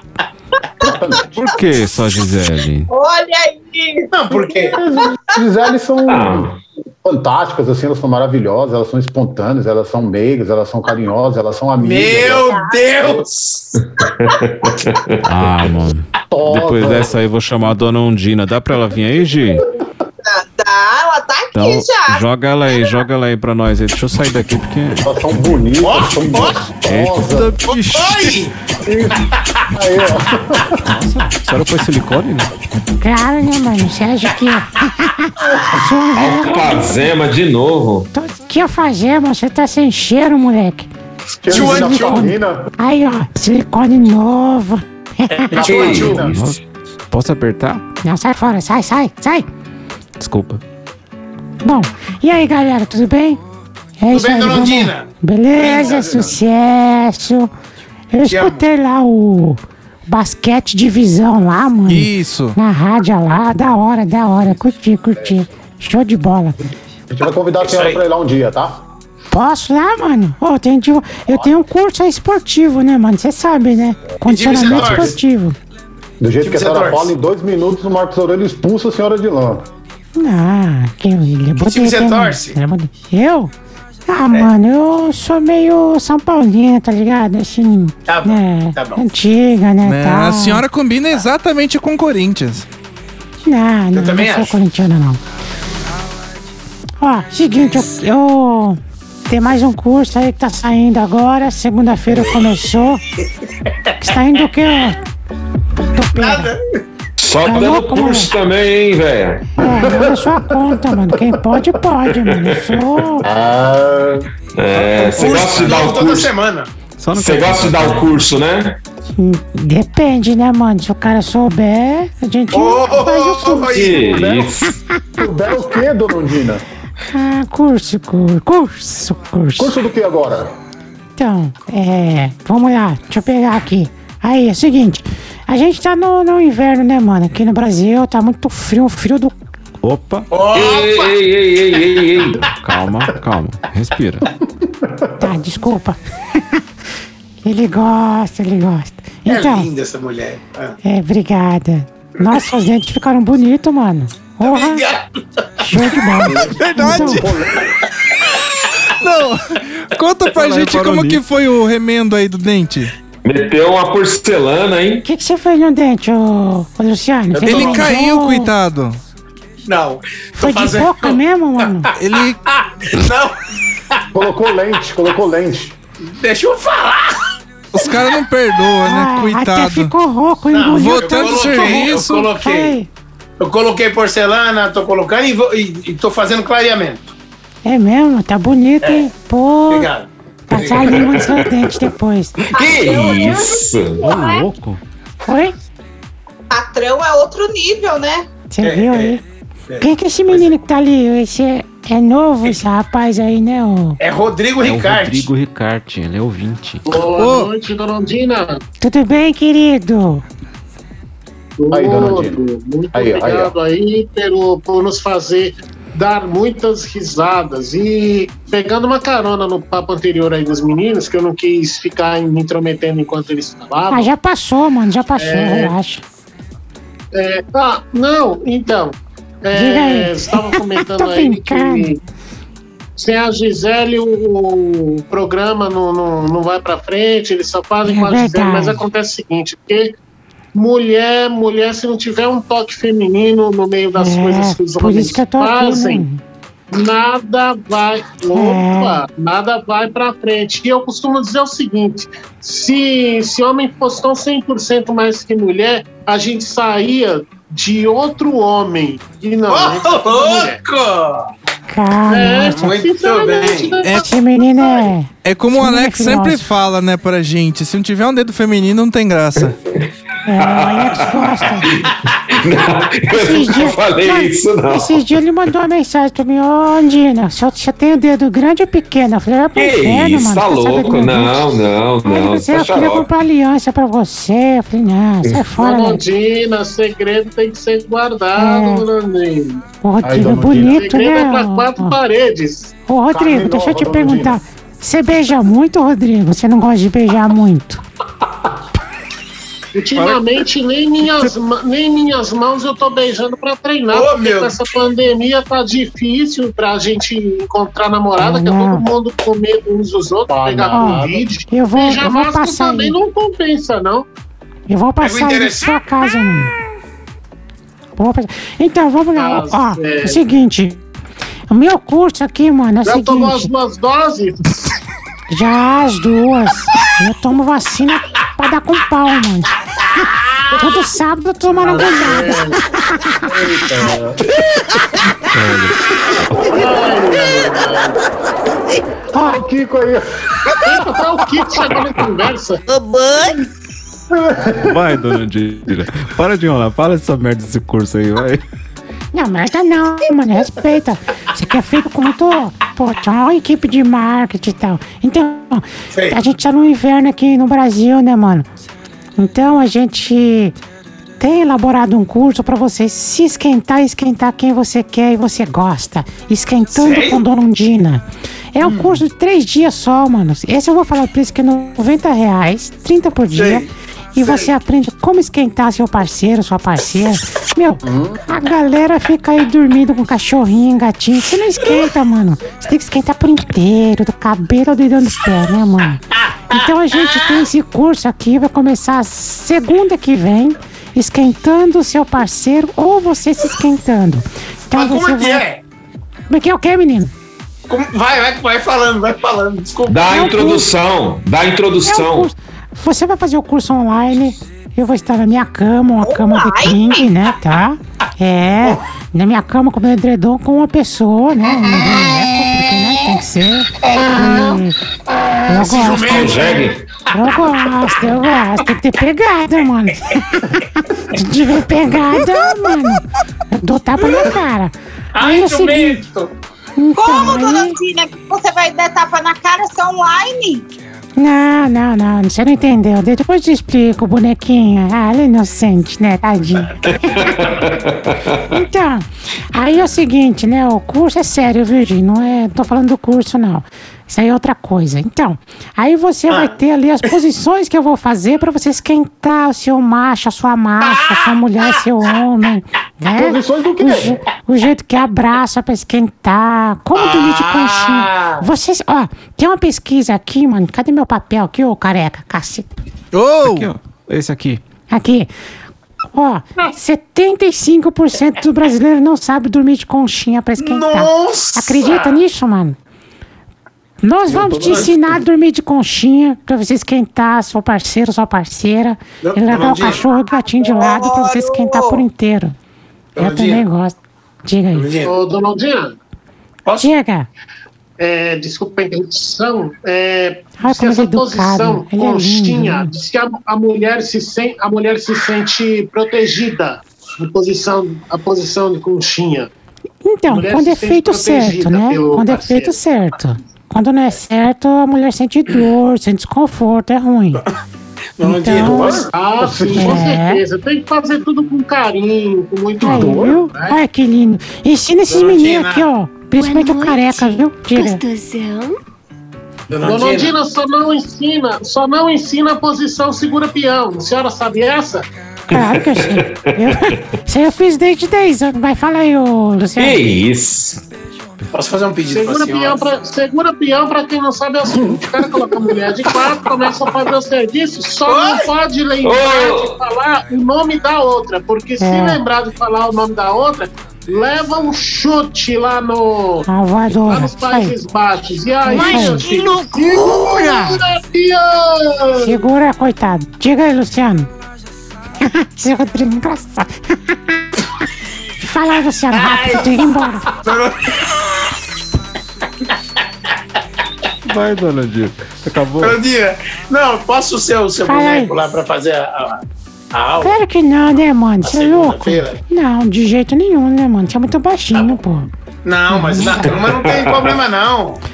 Por que só Gisele? Olha aí! Não, porque Gisele são Ah, fantásticas, assim, elas são maravilhosas, elas são espontâneas, elas são meigas, elas são carinhosas, elas são amigas. meu Deus! Ah, mano. elas são Depois tostosas. dessa aí eu vou chamar a dona Undina. Dá pra ela vir aí, Gi? Tá, ela tá aqui Então, já. joga ela aí, joga ela aí pra nós. aí. Deixa eu sair daqui porque. é Elas são bonitas, são gostosas. Eita, bicho! Oi! Aí, ó. Nossa, a senhora pôs silicone? né? Claro, né, mano? Você acha que. Alfazema de novo. Tô- que eu fazer, mano? Você tá sem cheiro, moleque. Cheiro de Joanine. naftalina. Aí, ó, silicone novo. Tio, tio, Naftalina. Nossa, Posso apertar? Não, sai fora, sai, sai, sai. Desculpa. Bom, e aí, galera, tudo bem? É tudo bem, dona vamos- Ondina? Beleza, sucesso. Eu escutei lá o basquete de visão lá, mano. Isso. Na rádio lá, da hora, da hora. Curti, curti. Show de bola. A gente vai convidar a senhora aí. pra ir lá um dia, tá? Posso lá, mano? Ô, tem de- eu tenho um curso aí esportivo, né, mano? Você sabe, né? Condicionamento Torres. esportivo. Do jeito que a Você senhora torce. fala, em dois minutos o Marcos Aurelio expulsa a senhora de lá. Ah, que ele é bonito, time você hein, mano? torce? É. Ele é bonito. Eu? Ah, mano, eu sou meio São Paulino, tá ligado? Assim, Tá bom, né? tá bom. Antiga, né? Né, tal. A senhora combina exatamente com o Corinthians. Não, não, também não sou acho. corintiana, não. Ó, seguinte, eu, eu- tem mais um curso aí que tá saindo agora, segunda-feira começou. Que está indo o quê? Nada. Só Tá dando louco, curso também, hein, velho? É, não é sua conta, mano. Quem pode, pode, mano. Eu sou. Ah, É, você gosta Curso de dar novo o toda curso. semana. Só não Você quer. gosta de dar o curso, né? Depende, né, mano? Se o cara souber, a gente faz o curso. Que isso. souber o quê, dona Undina? Ah, curso, cur- curso, curso. Curso do que agora? Então, é. Vamos lá, deixa eu pegar aqui. Aí, é o seguinte. A gente tá no, no inverno, né, mano? Aqui no Brasil tá muito frio, frio do. Opa! Ei, ei, ei, ei, ei, ei. Calma, calma. Respira. Tá, desculpa. ele gosta, ele gosta. É Então, linda essa mulher. Ah. é, obrigada. Nossa, os dentes ficaram bonitos, mano. Porra, show de bola. Então, Verdade. Não, conta pra Ela gente reparou como nisso. que foi o remendo aí do dente. Meteu uma porcelana, hein? O que, que você fez no dente, ô, ô Luciano? Você Ele pegou- caiu, coitado. Não. Foi de fazendo- boca mesmo, mano? Ele Não, Colocou lente, colocou lente. deixa eu falar. Os caras não perdoam, né? Ah, Até Coitado. ficou rouco, engoliu. vou- eu Voltando ao coloquei, serviço. Eu coloquei, Falei, eu coloquei porcelana, tô colocando e, vou, e, e tô fazendo clareamento. É mesmo, tá bonito, hein? Pô, Obrigado. passar a língua no seu dente depois. Que isso. Ô, louco! Foi? Patrão é outro nível, né? Você viu aí? Quem que é esse menino que tá ali? Esse é, é novo, esse rapaz aí, né? ô? É Rodrigo É o Ricardo. Rodrigo Ricarte, ele é ouvinte. Boa Ô. noite, Dona Ondina. Tudo bem, querido? Aí, Dona Tudo. Ondina. Muito Aí, aí, obrigado aí pelo, por nos fazer dar muitas risadas. E pegando uma carona no papo anterior aí dos meninos, que eu não quis ficar me intrometendo enquanto eles falavam. Ah, já passou, mano, já passou, relaxa. É, ah, não, então. é, Diga aí. Estava comentando Tô aí que brincando. sem a Gisele o, o programa não, não, não vai para frente, eles só fazem É com a Gisele, verdade. mas acontece o seguinte, porque mulher, mulher, se não tiver um toque feminino no meio das coisas que os é, por homens isso que eu tô aqui, né? É, fazem, mano. nada vai, opa, nada vai para frente. E eu costumo dizer o seguinte: se, se homem fosse tão 100% mais que mulher, a gente saía de outro homem. E não, Ô, a gente tá com mulher. louco! Calma, É, nossa, muito sinceramente, bem. né? É, esse menino é... é como o Sim, Alex filhote. sempre fala, né, pra gente. Se não tiver um dedo feminino, não tem graça. É, o Alex gosta. Não, eu nunca falei Não, isso, não. Esses dias ele mandou uma mensagem pra mim, ô Andina, se eu, se eu tenho dedo grande ou pequeno? Eu falei, vai pro Que inferno, isso, mano. tá quer saber do louco? meu Não, gosto?" não, é Aí ele não. disse, Tá eu queria xarope. comprar aliança pra você. Eu falei, não, sai fora, né?" Alex. Nondina, segredo tem que ser guardado, Nondina. É. Ô, Rodrigo, dona Dina. bonito, Segredo é né? para quatro paredes. Ô, Rodrigo, Carne deixa eu nova, te dona perguntar. Você beija muito, Rodrigo? Você não gosta de beijar muito? Ultimamente, nem minhas, ma- nem minhas mãos eu tô beijando pra treinar. Ô, porque meu- com essa pandemia tá difícil pra gente encontrar namorada, que é todo mundo com medo uns dos outros, Tá pegar nada. Covid. Eu vou, Beijar eu vou máscara passar também aí. não compensa, não. Eu vou passar aí na endereço. sua casa, mano. Eu vou passar- Então, vamos lá. Tá Ó, é o certo. seguinte. O meu curso aqui, mano, é o Já tomou as seguinte. duas doses? Já as duas. Eu tomo vacina pra dar com pau, mano. Todo sábado eu tô tomando agulhada. O Kiko aí. Eita, tá o Kiko chegando em conversa. Vai, dona Dira. Para de enrolar, para dessa merda desse curso aí, vai. Não, merda não, mano, respeita. Você quer feito com muito. Pô, tinha uma equipe de marketing e tal. Então, Sei. a gente tá no inverno aqui no Brasil, né, mano? Então a gente tem elaborado um curso pra você se esquentar e esquentar quem você quer e você gosta. Esquentando Sei. com Dona Undina. É um curso de três dias só, mano. Esse eu vou falar o preço que é R$ 90 reais, 30 por dia. Sei. E você aprende como esquentar seu parceiro, sua parceira. Meu, a galera fica aí dormindo com cachorrinho, gatinho. Você não esquenta, mano. Você tem que esquentar por inteiro, do cabelo ao dedão do pé, né, mano? Então a gente tem esse curso aqui, vai começar segunda que vem, esquentando o seu parceiro ou você se esquentando. Então Mas como você é que vai- é? Como é que é o quê, menino? Como- Vai, vai, vai falando, vai falando. Desculpa. Dá a Não, introdução, dá a É um introdução. curso. Você vai fazer o curso online. Eu vou estar na minha cama, uma cama de king, né, tá? É, Oh. na minha cama com meu edredom com uma pessoa, né? Um boneco, porque, né, tem que ser. E eu gosto, Não Jegue. eu gosto, eu gosto. Tem que ter pegada, mano. Se tiver pegada, mano, eu dou tapa na cara. Aí é o seguinte, Jumento. então, Como, dona aí- Dina, que você vai dar tapa na cara só online? Não, não, não, você não entendeu. Depois eu te explico, bonequinha. Ah, ela é inocente, né, tadinha. então, aí é o seguinte, né, o curso é sério, viu, Gi? Não é, tô falando do curso, não. Isso aí é outra coisa. Então, aí você Ah. vai ter ali as posições que eu vou fazer pra você esquentar o seu macho, a sua macha, a sua mulher, seu homem, né? Ah. Posições do quê? O, je- o jeito que abraça pra esquentar, como dormir de Ah. conchinha. Vocês, ó, tem uma pesquisa aqui, mano. Cadê meu papel aqui, ô careca? Cacete. Oh! Aqui, ó. Esse aqui. Aqui. Ó, 75% dos brasileiros não sabe dormir de conchinha pra esquentar. Nossa! Acredita nisso, mano? Nós vamos te ensinar a dormir de conchinha pra você esquentar seu parceiro, sua parceira. Não, e levar o Fernandinho. cachorro e o gatinho de lado pra você esquentar por inteiro. Eu Fernandinho. também gosto. Diga aí. Gente, Ô, Donaldinho, Posso? Diga. é, desculpa a interrupção. É, Ai, como diz que ele é essa educado. posição, Ele é conchinha, lindo. diz que a, a mulher se sen, a mulher se sente protegida. A posição, a posição de conchinha. Então, Mulher quando se é sente feito protegida certo, né? pelo Quando é parceiro. feito certo. Quando não é certo, a mulher sente dor, sente desconforto, é ruim. Fernandinho, Então, posso? Tá Ah, sim, com É. certeza. Tem que fazer tudo com carinho, com muito aí, amor. viu? Né? Olha que lindo. Ensina esses Dona meninos Tina. aqui, ó. Principalmente o Boa careca, noite. viu? Diga. Gostosão? Fernandinho. Donaldina só não ensina, só não ensina a posição segura peão. A senhora sabe essa? Claro que eu sei. Eu, isso aí eu fiz desde 10 anos. Vai, fala aí, ô Que Luciano. isso? Posso fazer um pedido pra Segura senhora? peão, pra, segura peão pra quem não sabe é o seguinte: o cara coloca a mulher de quatro, começa a fazer o serviço, só não pode lembrar Oi. de falar o nome da outra, porque se É. lembrar de falar o nome da outra, leva um chute lá, no, A lá voadora. nos Isso aí. Países Baixos. E aí, Mas meu que filho, Segura peão! Segura, coitado. Diga aí, Luciano. Esse Rodrigo é engraçado. Fala aí, Luciano, rápido, tem que ir embora. Vai, dona Dira. Acabou. Fernandinho, não, posso ser o seu Fala aí. boneco lá pra fazer a, a- Ah, Claro que não, né, mano? Você é louco? segunda-feira? Não, de jeito nenhum, né, mano? Você é muito baixinho, pô. Não, mas na turma não tem problema, não.